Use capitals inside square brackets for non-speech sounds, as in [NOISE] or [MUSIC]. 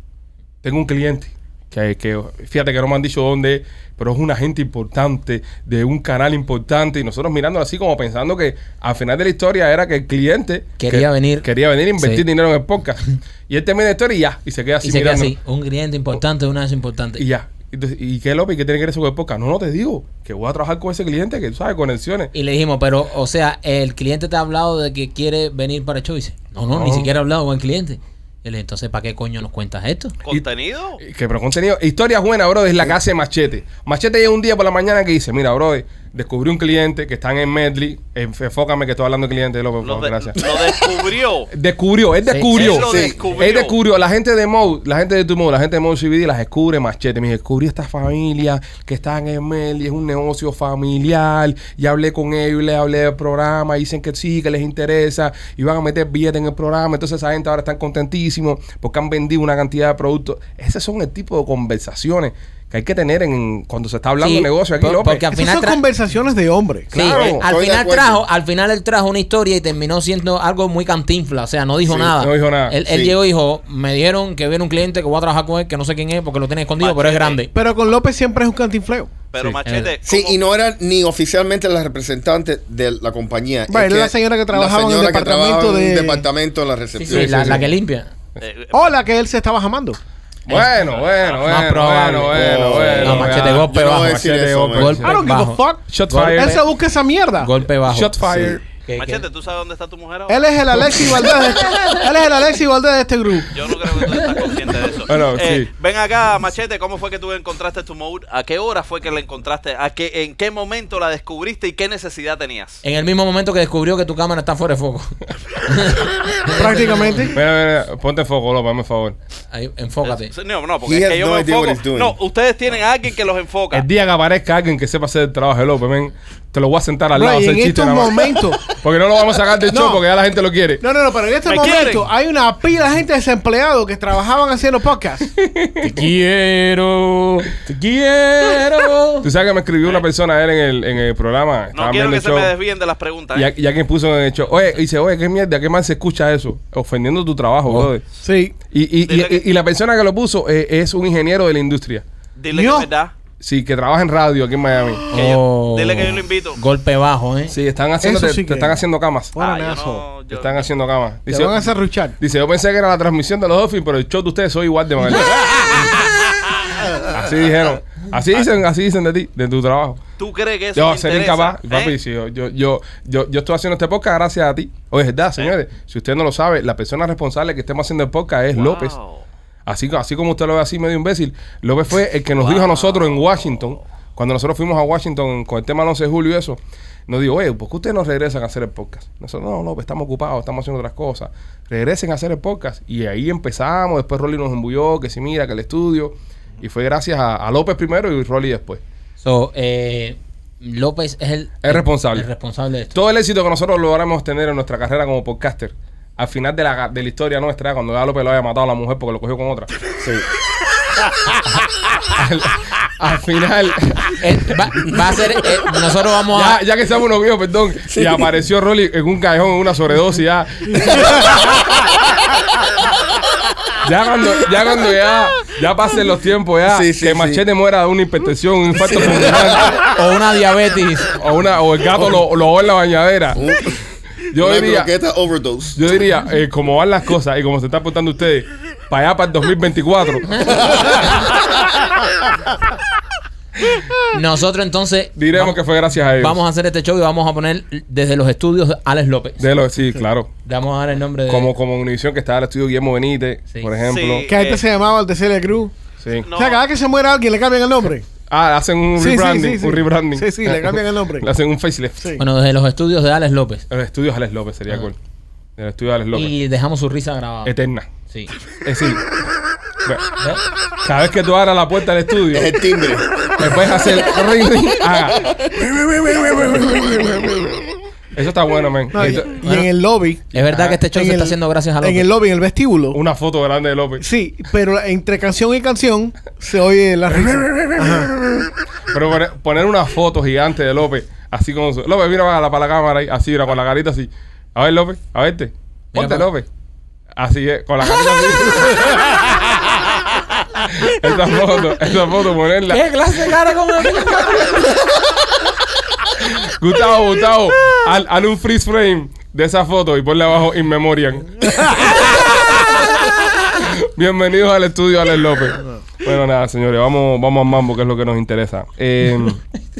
tengo un cliente que, que fíjate que no me han dicho dónde, es, pero es una gente importante, de un canal importante, y nosotros mirándolo así como pensando que al final de la historia era que el cliente Quería que- venir. quería venir a invertir Sí. dinero en el podcast. y él termina la historia y ya, y se queda así y se queda mirando. así. Un cliente importante, una vez importante. Y ya. Entonces, ¿Y qué López? ¿Qué tiene que ver eso con el podcast? No, no te digo, que voy a trabajar con ese cliente que tú sabes, conexiones. Y le dijimos, pero, o sea, el cliente te ha hablado de que quiere venir para el show. Y dice, no, no, No. ni siquiera ha hablado con el cliente. Y le dije, entonces, ¿para qué coño nos cuentas esto? ¿Contenido? Que pero contenido, historias buenas, bro, es la que hace Machete. Machete llega un día por la mañana que dice, mira, bro, descubrí un cliente que están en Medley, enf- enfócame que estoy hablando de cliente, López, por Lo, favor, de- [LAUGHS] gracias. lo [LAUGHS] descubrió. Descubrió, él descubrió. Él lo Sí. descubrió. Él descubrió, la gente de Mode, la gente de tu Mode, la gente de Mode CBD las descubre machete. Me dice, descubrí esta familia que están en Mel y es un negocio familiar. Y hablé con ellos, y les hablé del programa, y dicen que sí, que les interesa y van a meter billetes en el programa. Entonces esa gente ahora están contentísimos porque han vendido una cantidad de productos. Esos son el tipo de conversaciones que hay que tener en cuando se está hablando Sí, de negocio aquí, por- López. porque al Esas final son tra- conversaciones de hombre. Sí, Claro, él- al estoy de final acuerdo. trajo, al final él trajo una historia y terminó siendo algo muy cantinfla, o sea, no dijo Sí, nada. no dijo nada, Él, él sí. llegó y dijo, me dieron que viene un cliente que voy a trabajar con él, que no sé quién es, porque lo tiene escondido, pero es grande. Pero con López siempre es un cantinfleo. Pero Eh, Sí. Machete. Sí, ¿cómo- y no era ni oficialmente la representante de la compañía. Bueno, Es era la señora que trabajaba en el señora que departamento trabajaba en un de- departamento de la Sí, recepción. la, sí, la sí. que limpia. eh, Hola, que él se estaba jamando. Bueno, bueno, Más bueno, probable. bueno, bueno, Oh, bueno. no, machete, ya. golpe Yo no bajo. voy a decir machete, eso, golpe. man. I don't give a bajo. fuck. Shot Golpe- Él fire. se busca esa mierda. Golpe bajo. Shot fire. Que- que- Machete, ¿tú sabes dónde está tu mujer ahora? Él es el Alexi Valdés. de este- él es el Alexi Valdés de este grupo. Yo no creo que tú estás consciente de eso. [LAUGHS] Bueno, Eh, sí. Ven acá, Machete, ¿cómo fue que tú encontraste tu mode? ¿A qué hora fue que la encontraste? ¿A qué, ¿En qué momento la descubriste y qué necesidad tenías? En el mismo momento que descubrió que tu cámara está fuera de foco. Prácticamente. Mira, mira, mira, ponte foco, López, hazme el favor. Ahí, enfócate. Sí, No, no, porque He es has que yo no me idea what he's enfoco. doing. No, ustedes tienen a alguien que los enfoca. El día que aparezca alguien que sepa hacer el trabajo de López, men, Te lo voy a sentar al Bro, lado. y hacer en chiste estos nada más. momentos. [LAUGHS] Porque no lo vamos a sacar del No. show porque ya la gente lo quiere. No, no, no, pero en este ¿Me momento quieren? hay una pila de gente desempleado que trabajaban haciendo [LAUGHS] podcast. Te quiero, te [LAUGHS] quiero. Tú sabes que me escribió una persona él en el, en el programa. No Estaban quiero viendo que el se show. me desvíen de las preguntas. Y ¿eh? a- y alguien puso en el show, oye, dice, oye, qué mierda, qué mal se escucha eso, ofendiendo tu trabajo, brother. Sí. Y, y- y- Dile que- y la persona que lo puso eh, es un ingeniero de la industria, Dile que Dios. es verdad. sí, que trabaja en radio aquí en Miami. Que yo- Oh. dile que yo lo invito. Golpe bajo, ¿eh? Sí, están haciendo, Eso te, sí te que- están haciendo camas. Ah, yo Buenazo. no- yo- están haciendo camas. Te van a serruchar. dice, yo pensé que era la transmisión de los Dolphins, pero el show de ustedes soy igual de mal. así dijeron. Así dicen, así dicen de ti, de tu trabajo. ¿Tú crees que eso Yo te seré interesa, incapaz, eh? papi, si yo, yo, yo, yo, yo estoy haciendo este podcast gracias a ti. Oye, es ¿Eh? verdad, señores. Si usted no lo sabe, la persona responsable que estemos haciendo el podcast es Wow. López. Así, así como usted lo ve así medio imbécil, López fue el que nos dijo a nosotros en Washington, cuando nosotros fuimos a Washington con el tema del 11 de julio y eso, nos dijo, oye, ¿por qué ustedes no regresan a hacer el podcast? Nosotros, no, López, estamos ocupados, estamos haciendo otras cosas. Regresen a hacer el podcast. Y ahí empezamos, después Rolly nos embulló, que si mira, que el estudio. Y fue gracias a, a López primero y Rolly después. So, eh, López es el, Es responsable. el responsable de esto. Todo el éxito que nosotros logramos tener en nuestra carrera como podcaster, al final de la, de la historia nuestra, cuando ya López lo había matado a la mujer porque lo cogió con otra. Sí. [LAUGHS] al, al final, Él va, va a ser. eh, nosotros vamos ya, a. ya que estamos unos viejos, perdón, y apareció Rolly en un cajón, en una [LAUGHS] sobredosis ya. Ya cuando, ya cuando ya, ya pasen los tiempos ya, Sí, sí, que sí. Machete muera de una hipertensión, un infarto pulmonar, O una diabetes. o, una, o el gato lo, lo ahogó en la bañadera. Uh. Yo Una diría, croqueta overdose. Yo diría, eh, como van las cosas y como se están portando ustedes, para allá para el 2024, Nosotros entonces. diremos que fue gracias a ellos. Vamos a hacer este show y vamos a poner desde los estudios Alex López. De lo, sí, claro. Le vamos a dar el nombre de. Como, como Univisión que estaba en el estudio Guillermo Benítez, Sí. por ejemplo. Sí. Que antes Eh. se llamaba el TCL Crew. Sí. No. O sea, cada vez que se muera alguien le cambian el nombre. Ah, hacen un Sí, sí, rebranding. sí, sí. Un rebranding. Sí, sí, le cambian el nombre. Le hacen un facelift. Sí. Bueno, desde los estudios de Alex López. El estudio Alex López sería cool. El estudio Alex López. Este- Y dejamos su risa grabada. Eterna. Sí. [LAUGHS] Es decir, bueno, cada vez que tú abras la puerta del estudio, [LAUGHS] Es el timbre. me puedes hacer ring, ring, haga. Eso está bueno, man. No, y, Esto- y en el lobby. Es verdad que eh, este show en se está el- haciendo gracias a López. En el lobby, en el vestíbulo. Una foto grande de López. Sí, pero entre canción y canción se oye la risa. [LAUGHS] Pero poner, poner una foto gigante de López, así como su- López, mira para la, para la cámara ahí, así, mira, con la carita así. A ver, López, a verte. Ponte, para- López. Así es, con la carita así. [LAUGHS] esa foto, esa foto, ponerla. ¿Qué clase de cara como [LAUGHS] Gustavo, Gustavo, haz haz un freeze frame de esa foto y ponle abajo in memoriam. [LAUGHS] Bienvenidos al estudio, Alex López. Bueno, nada, señores, vamos, vamos al mambo, que es lo que nos interesa. Eh, [LAUGHS]